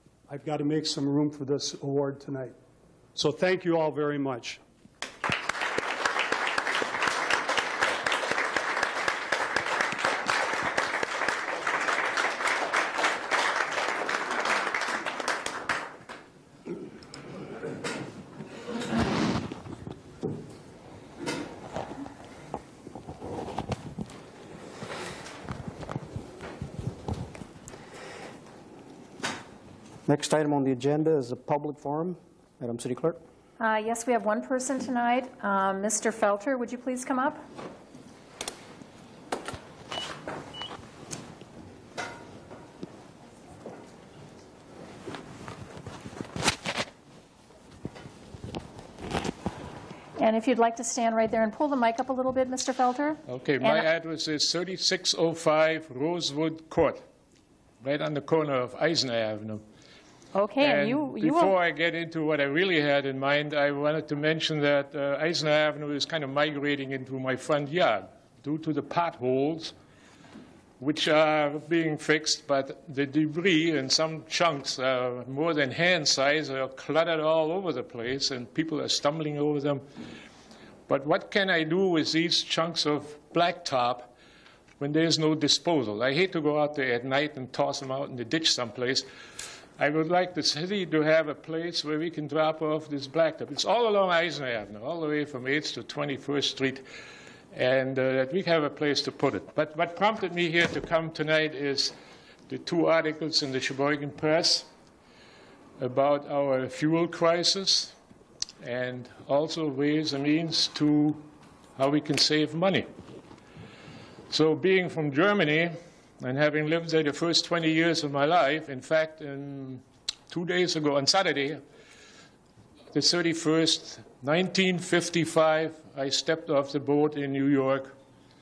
I've got to make some room for this award tonight. So thank you all very much. Next item on the agenda is a public forum. Madam City Clerk? Uh, Yes, we have one person tonight. Um, Mr. Felter, would you please come up? And if you'd like to stand right there and pull the mic up a little bit, Mr. Felter? Okay, my And- address is 3605 Rosewood Court, right on the corner of Eisner Avenue. Okay, and you, you before will, I get into what I really had in mind, I wanted to mention that uh, Eisner Avenue is kind of migrating into my front yard due to the potholes, which are being fixed, but the debris and some chunks are more than hand size are cluttered all over the place, and people are stumbling over them. But what can I do with these chunks of blacktop when there's no disposal? I hate to go out there at night and toss them out in the ditch someplace. I would like the city to have a place where we can drop off this blacktop. It's all along Eisner Avenue, all the way from 8th to 21st Street, and uh, that we have a place to put it. But what prompted me here to come tonight is the two articles in the Sheboygan Press about our fuel crisis and also ways and means to how we can save money. So, being from Germany and having lived there the first 20 years of my life, in fact, in two days ago, on Saturday, the 31st, 1955, I stepped off the boat in New York